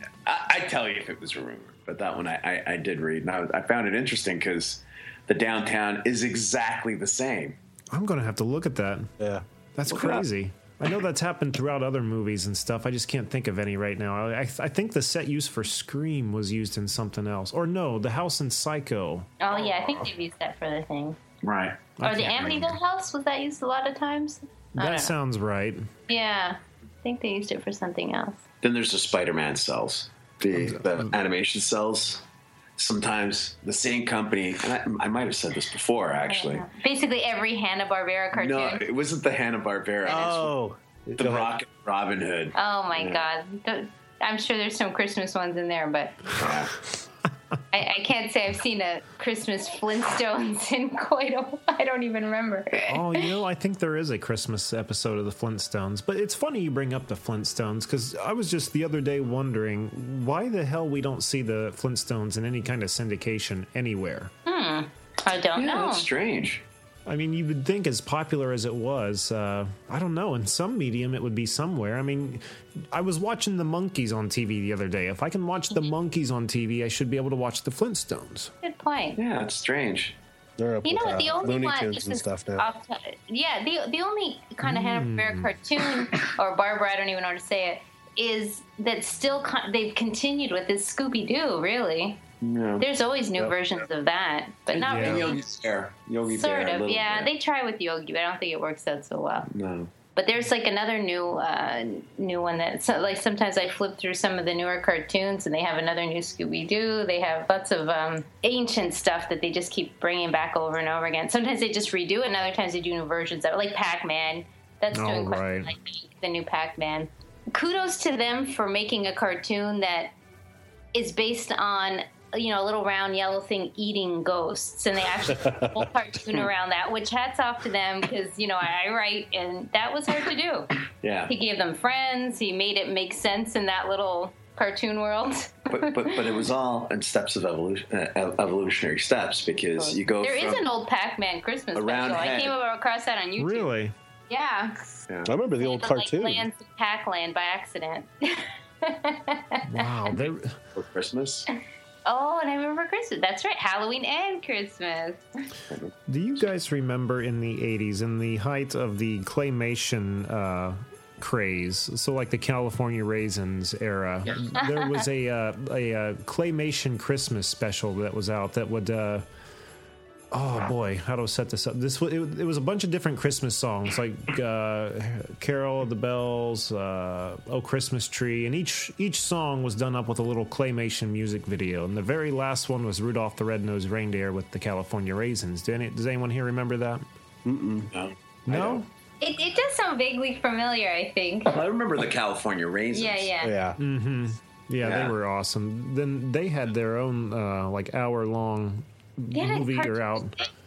I, I tell you if it was a rumor, but that one I, I, I did read, and I, was- I found it interesting because the downtown is exactly the same. I'm gonna have to look at that. Yeah, that's Look it up. crazy. I know that's happened throughout other movies and stuff. I just can't think of any right now. I, I, I think the set used for Scream was used in something else, or no, the house in Psycho. Yeah. Oh yeah, I think they've used that for the thing. Right. or the Amityville house was that used a lot of times? I don't know. That sounds right. Yeah, I think they used it for something else. Then there's the Spider-Man cells, the, the animation cells. Sometimes the same company, and I, I might have said this before actually. Basically, every Hanna Barbera cartoon. No, it wasn't the Hanna Barbera. Oh, the Rocket Robin Hood. Oh my Yeah. God! Th- I'm sure there's some Christmas ones in there, but I, I can't say I've seen a Christmas Flintstones in quite a while. I don't even remember. oh, you know, I think there is a Christmas episode of the Flintstones, but it's funny you bring up the Flintstones because I was just the other day wondering why the hell we don't see the Flintstones in any kind of syndication anywhere. Hmm. I don't Yeah, know. that's strange. I mean, you would think as popular as it was, uh, I don't know, in some medium it would be somewhere. I mean, I was watching the Monkeys on TV the other day. If I can watch the Monkeys on TV, I should be able to watch the Flintstones. Good point. Yeah, it's strange. They're up You know with, what? The uh, only Looney one Tunes this and is stuff now. off to- yeah, the the only kind of Hmm. Hanna Barbera cartoon or Barbara, I don't even know how to say it, is that still con- they've continued with is Scooby Doo. Really, Yeah. there's always new Hmm. Yep. versions of that, but not And really. Yogi Bear. Yogi Sort Bear, a of, little yeah. bit. They try with Yogi, but I don't think it works out so well. No. But there's like another new uh, new one that so, like sometimes I flip through some of the newer cartoons and they have another new Scooby Doo. They have lots of um, ancient stuff that they just keep bringing back over and over again. Sometimes they just redo it, and other times they do new versions of it, like Pac Man. That's All doing quite right. well, I think, the new Pac Man. Kudos to them for making a cartoon that is based on you know a little round yellow thing eating ghosts and they actually did a whole cartoon around that which hats off to them because you know i write and that was hard to do Yeah. he gave them friends he made it make sense in that little cartoon world but, but but it was all in steps of evolution, uh, ev- evolutionary steps because you go There is from an old pac-man christmas Around special i head. came across that on youtube Really? yeah I remember the old But, cartoon. like lands of pac-land by accident Wow. They're... For Christmas? oh and i remember christmas that's right halloween and christmas Do you guys remember in the 80s, in the height of the claymation uh, craze, so like the California Raisins era, there was a, uh, a uh, claymation Christmas special that was out that would. Uh, Oh boy, how do I set this up? This wa- it, it was a bunch of different Christmas songs, like uh, "Carol of the Bells," uh, "Oh Christmas Tree," and each each song was done up with a little claymation music video. And the very last one was Rudolph the Red-Nosed Reindeer with the California Raisins. Do any, does anyone here remember that? Mm-mm. No. No, it, it does sound vaguely familiar i think I remember the California raisins. Yeah, yeah. Oh, Yeah. Mm-hmm. Yeah, Yeah. they were awesome. Then they had their own uh, like hour long Yeah, movie cartoon. or out.